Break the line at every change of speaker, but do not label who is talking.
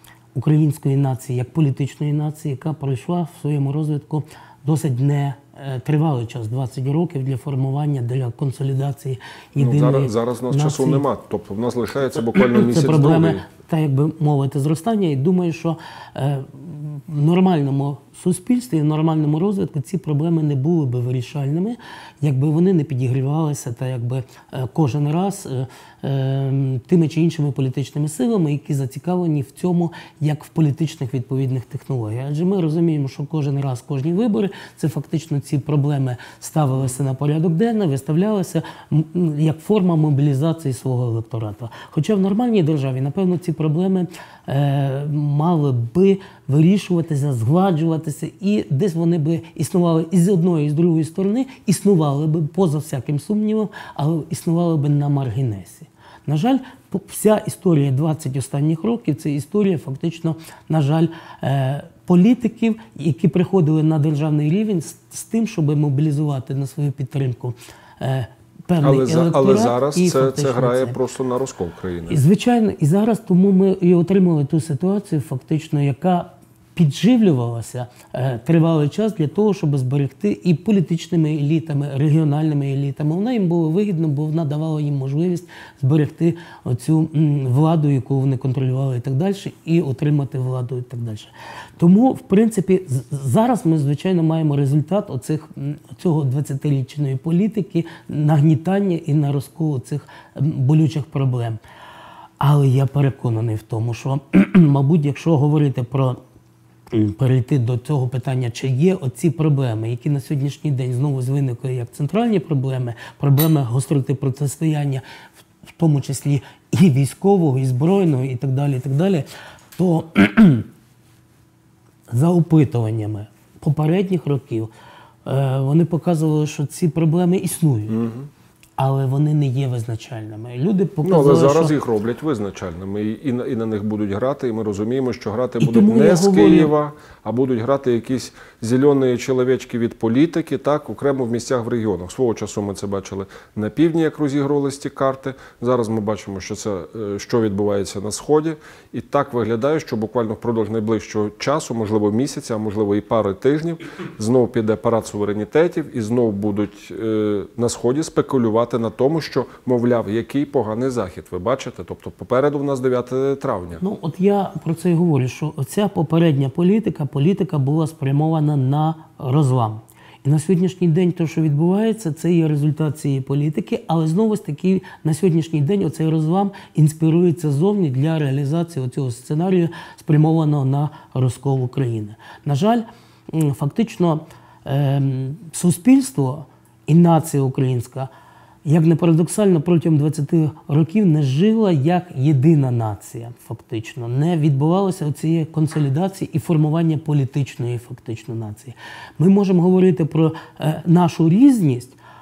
української нації як політичної нації, яка пройшла в своєму розвитку досить не е, тривалий час, 20 років для формування, для консолідації
Ну, зараз, зараз у нас часу
нації.
нема. Тобто в нас лишається буквально місяць
Це проблеми,
другий.
та як би мовити, зростання. І думаю, що е, в нормальному суспільстві, в нормальному розвитку ці проблеми не були би вирішальними, якби вони не підігрівалися та якби е, кожен раз е, тими чи іншими політичними силами, які зацікавлені в цьому, як в політичних відповідних технологіях. Адже ми розуміємо, що кожен раз, кожні вибори, це фактично ці проблеми ставилися на порядок денний, виставлялися як форма мобілізації свого електорату. Хоча в нормальній державі, напевно, ці проблеми е, мали би вирішуватися, згладжуватися, і десь вони би існували і з одної, і з другої сторони, існували би поза всяким сумнівом, але існували би на маргінесі. На жаль, вся історія 20 останніх років це історія фактично, на жаль, е, політиків, які приходили на державний рівень з, тим, щоб мобілізувати на свою підтримку е, певний
Але,
електорат.
але зараз
і
це, це грає
це.
просто на розкол країни.
І, звичайно, і зараз тому ми і отримали ту ситуацію, фактично, яка підживлювалася е, тривалий час для того, щоб зберегти і політичними елітами, регіональними елітами. Вона їм було вигідно, бо вона давала їм можливість зберегти оцю владу, яку вони контролювали, і так далі, і отримати владу, і так далі. Тому, в принципі, зараз ми звичайно маємо результат оцих цього 20-річної політики, нагнітання і на розколу цих болючих проблем. Але я переконаний в тому, що, мабуть, якщо говорити про перейти до цього питання, чи є оці проблеми, які на сьогоднішній день знову виникли як центральні проблеми, проблеми гостроти протистояння, в- в тому числі і військового, і збройного, і так далі, і так далі, то за опитуваннями попередніх років е, вони показували, що ці проблеми існують, але вони не є визначальними. Люди
Ну, але зараз
що
їх роблять визначальними, і, і, на- і на них будуть грати, і ми розуміємо, що грати
І
будуть не з
говорю-
Києва, а будуть грати якісь зелені чоловічки від політики, так, окремо в місцях в регіонах. Свого часу ми це бачили на півдні, як розігрувалися ці карти. Зараз ми бачимо, що це е, що відбувається на сході. І так виглядає, що буквально впродовж найближчого часу, можливо, місяця, а можливо і пари тижнів, знов піде парад суверенітетів і знов будуть е, на сході спекулювати на тому, що мовляв, який поганий захід. Ви бачите? Тобто попереду в нас 9 травня.
Ну, от я про це і говорю, що оця попередня політика, політика була спрямована на розлам. І на сьогоднішній день те, що відбувається, це є результат цієї політики, але знову ж таки на сьогоднішній день оцей розлам інспірується зовні для реалізації цього сценарію, спрямованого на розкол України. На жаль, фактично ем, суспільство і нація українська як не парадоксально, протягом 20 років не жила як єдина нація, фактично. Не відбувалося цієї консолідації і формування політичної фактично нації. Ми можемо говорити про е, нашу різність.